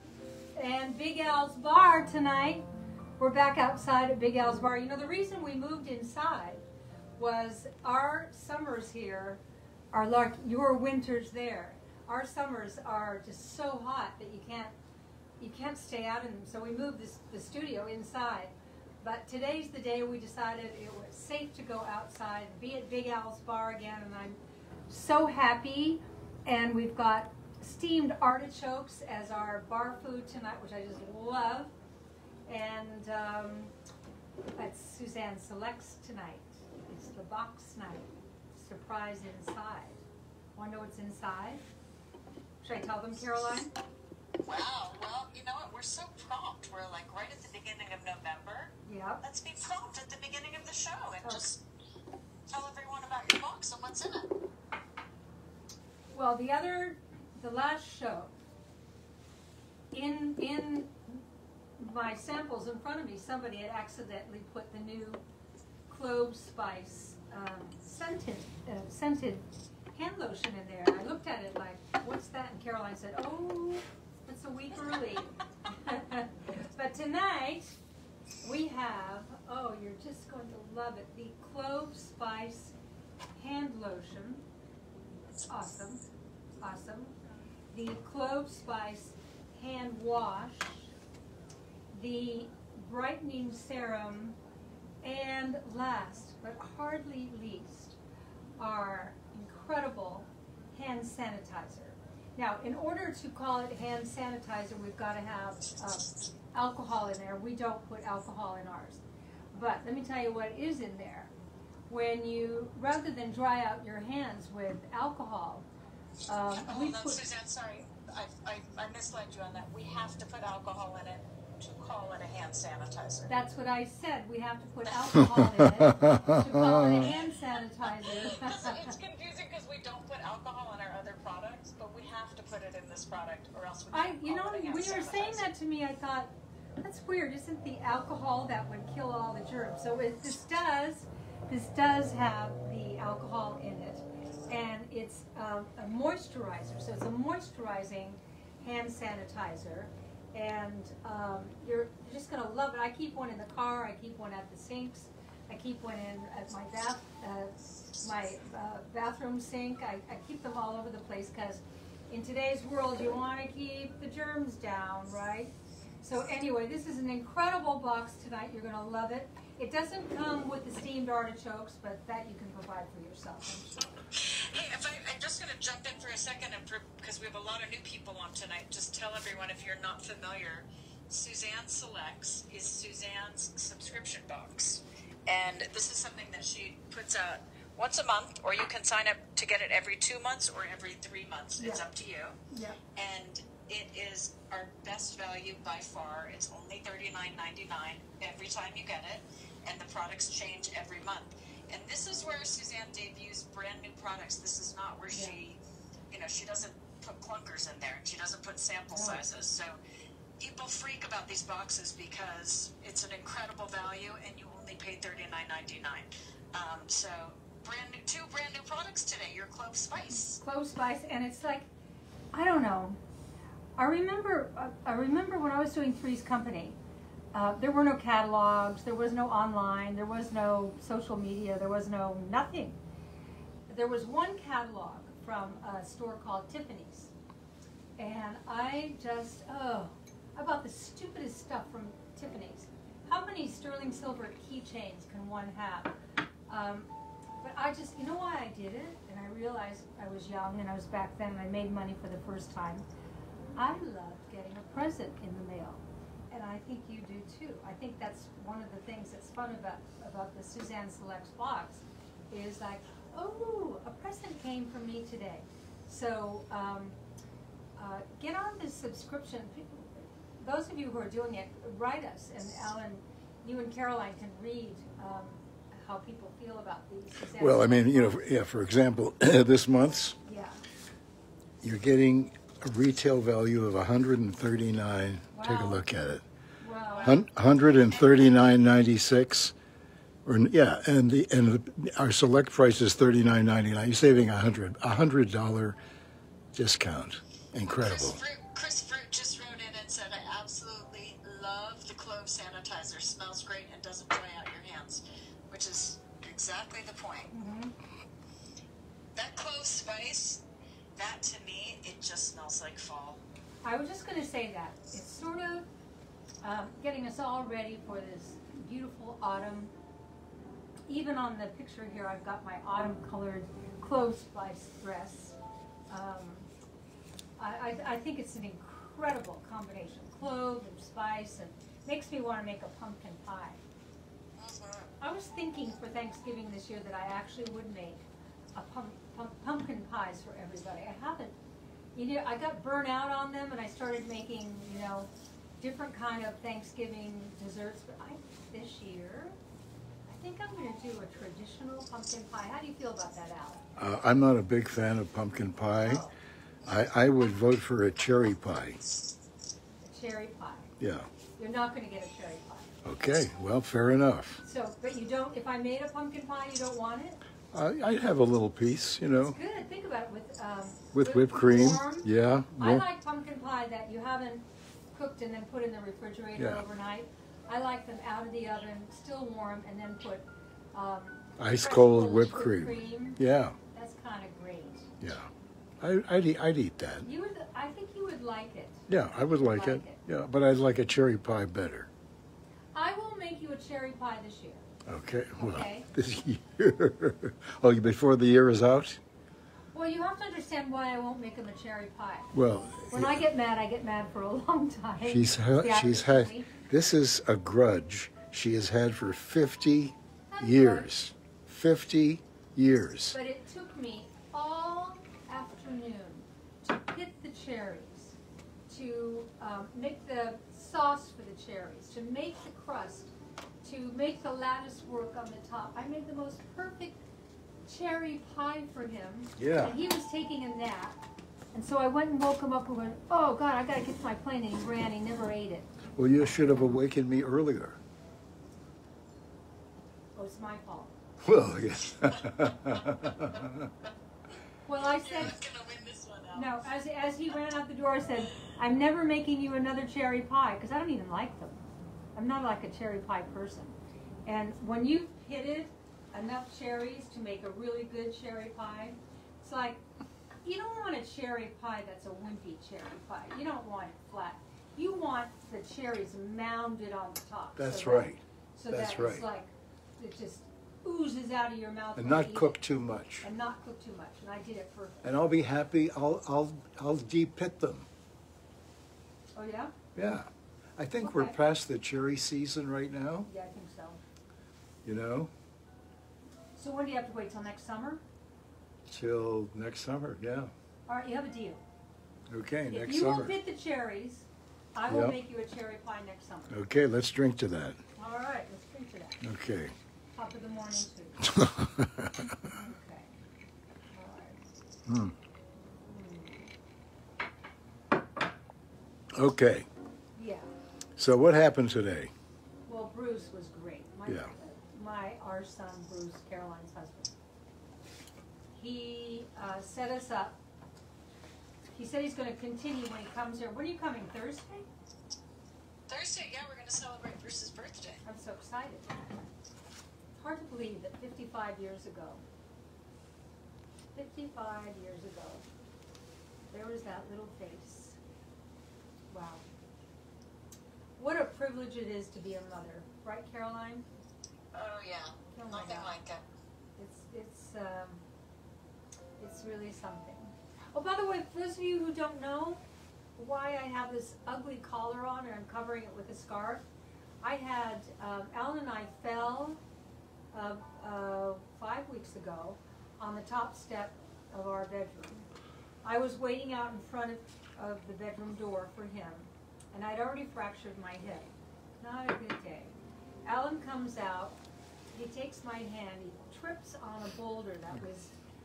And Big Al's Bar tonight. We're back outside at Big Al's Bar. You know, the reason we moved inside was our summers here are like your winters there. Our summers are just so hot that you can't you can't stay out in them. So we moved this, the studio inside. But today's the day we decided it was safe to go outside, be at Big Al's Bar again, and I'm so happy. And we've got steamed artichokes as our bar food tonight, which I just love. And um, that's Suzanne Selects tonight. It's the box night. Surprise inside. Know what's inside? Should I tell them, Caroline? Wow. Well, you know what? We're so prompt. We're like right at the beginning of November. Yep. Let's be prompt at the beginning of the show and Okay. just tell everyone about your box and what's in it. Well, the other, the last show, in in my samples in front of me, somebody had accidentally put the new clove spice um, scented uh, scented hand lotion in there. I looked at it like, "What's that?" And Caroline said, "Oh, it's a week early." but tonight we have, oh, you're just going to love it, the clove spice hand lotion. Awesome, awesome. The clove spice hand wash, the brightening serum, and last but hardly least, our incredible hand sanitizer. Now, in order to call it hand sanitizer, we've got to have uh, alcohol in there. We don't put alcohol in ours. But let me tell you what is in there. When you, rather than dry out your hands with alcohol, um, we Hold on, put, Suzanne. Sorry, I, I, I misled you on that. We have to put alcohol in it to call it a hand sanitizer. that's what I said. We have to put alcohol in it to call it a hand sanitizer. It's confusing because we don't put alcohol in our other products, but we have to put it in this product, or else we I, you know, call it a hand when you were saying that to me, I thought, that's weird. Isn't the alcohol that would kill all the germs? So it, this does, this does have the alcohol in it, and it's um, a moisturizer. So it's a moisturizing hand sanitizer, and um, you're, just gonna love it. I keep one in the car. I keep one at the sinks. I keep one in at my bath, uh, my uh, bathroom sink. I, I keep them all over the place because in today's world, you want to keep the germs down, right? So anyway, this is an incredible box tonight. You're going to love it. It doesn't come with the steamed artichokes, but that you can provide for yourself. I'm. Hey, if I, I'm just going to jump in for a second, and because we have a lot of new people on tonight, just tell everyone if you're not familiar, Suzanne Selects is Suzanne's subscription box, and this is something that she puts out once a month, or you can sign up to get it every two months or every three months. It's up to you. Yeah. And it is our best value by far. It's only $39.99 every time you get it, and the products change every month. And this is where Suzanne debuts brand new products. This is not where she, you know, she doesn't put clunkers in there. She doesn't put sample No. sizes. So people freak about these boxes because it's an incredible value, and you only pay $39.99. Um, so brand new, two brand new products today. Your clove spice. Clove spice, and it's like, I don't know. I remember, I remember when I was doing Three's Company. Uh, there were no catalogs. There was no online. There was no social media. There was no nothing. There was one catalog from a store called Tiffany's, and I just oh, I bought the stupidest stuff from Tiffany's. How many sterling silver keychains can one have? Um, but I just, you know why I did it? And I realized I was young and I was back then and I made money for the first time. I loved getting a present in the mail. And I think you do too. I think that's one of the things that's fun about, about the Suzanne Selects box is like, oh, a present came from me today. So um, uh, get on this subscription. People- Those of you who are doing it, write us. And Alan, you and Caroline can read um, how people feel about these. Suzanne Well, I mean, you know, yeah, for example, this month's, Yeah. you're getting a retail value of 139. Take a look at it. Wow. Hun- 139.96. Or yeah, and the and the, our select price is thirty nine ninety nine. You're saving a hundred a hundred dollar discount. Incredible. Chris Fruit, Chris Fruit just wrote in and said, I absolutely love the clove sanitizer. Smells great and doesn't dry out your hands, which is exactly the point. Mm-hmm. That clove spice, that to me, it just smells like fall. I was just gonna say that, it's sort of, um, getting us all ready for this beautiful autumn. Even on the picture here, I've got my autumn colored clove spice dress. Um, I, I, I think it's an incredible combination, clove and spice, and makes me wanna make a pumpkin pie. I was thinking for Thanksgiving this year that I actually would make a pump, pump, pumpkin pies for everybody. I haven't. You know, I got burnt out on them, and I started making, you know, different kind of Thanksgiving desserts. But I, this year, I think I'm going to do a traditional pumpkin pie. How do you feel about that, Al? Uh, I'm not a big fan of pumpkin pie. Oh, I, I would vote for a cherry pie. a cherry pie. Yeah. You're not going to get a cherry pie. Okay. Well, fair enough. So, but you don't. If I made a pumpkin pie, you don't want it. I, I'd have a little piece, you know, Good. Think about it with um, with whipped cream. warm. Yeah. I like pumpkin pie that you haven't cooked and then put in the refrigerator Yeah. overnight. I like them out of the oven, still warm, and then put um, Ice fresh cold whipped cream. Yeah. That's kind of great. Yeah. I, I'd, eat, I'd eat that. You would, I think you would like it. Yeah, I would like, Like it. it. Yeah, but I'd like a cherry pie better. I will make you a cherry pie this year. Okay. Well, Okay. this year. oh, before the year is out? You have to understand why I won't make him a cherry pie. Well, When I get mad, I get mad for a long time. she's ha- she's had this is a grudge she has had for 50 Not a years. 50 years. But it took me all afternoon to pit the cherries, to um, make the sauce for the cherries, to make the crust, to make the lattice work on the top. I made the most perfect cherry pie for him. Yeah. And he was taking a nap. And so I went and woke him up and went, oh God, I gotta get to my plane. And he ran, he never ate it. Well, you should have awakened me earlier. Oh, it's my fault. Well, yes. Well, I said, not gonna win this one. No, as, as he ran out the door, I said, I'm never making you another cherry pie, because I don't even like them. I'm not like a cherry pie person. And when you've pitted enough cherries to make a really good cherry pie, it's like, you don't want a cherry pie that's a wimpy cherry pie. You don't want it flat. You want the cherries mounded on the top. so That's that- right. So That's that it's like, it just oozes out of your mouth. And not cook too much. And not cook too much, and I did it perfect. And I'll be happy. I'll I'll I'll de-pit them. Oh, yeah? Yeah. I think we're past the cherry season right now, Yeah, I think so. you know, So when do you have to wait till next summer? till next summer. Yeah. All right, you have a deal. Okay, If next you summer. will pit the cherries, I will Yep. make you a cherry pie next summer. Okay, let's drink to that. All right, let's drink to that. Okay. Top of the morning too. Okay. All right. Hmm. Okay. Yeah. So what happened today? Well, Bruce was great. My, Yeah. Our son Bruce, Caroline's husband. He uh, set us up. He said he's going to continue when he comes here. When are you coming? Thursday? Thursday, yeah, we're gonna celebrate Bruce's birthday. I'm so excited. It's hard to believe that 55 years ago, 55 years ago, there was that little face. Wow. What a privilege it is to be a mother, right, Caroline? Oh, yeah. Oh Nothing like it. It's it's um, it's really something. Oh, by the way, for those of you who don't know why I have this ugly collar on and I'm covering it with a scarf, I had um, Alan and I fell uh, uh, five weeks ago on the top step of our bedroom. I was waiting out in front of, of the bedroom door for him, and I'd already fractured my hip. Not a good day. Alan comes out. He takes my hand. He trips on a boulder that was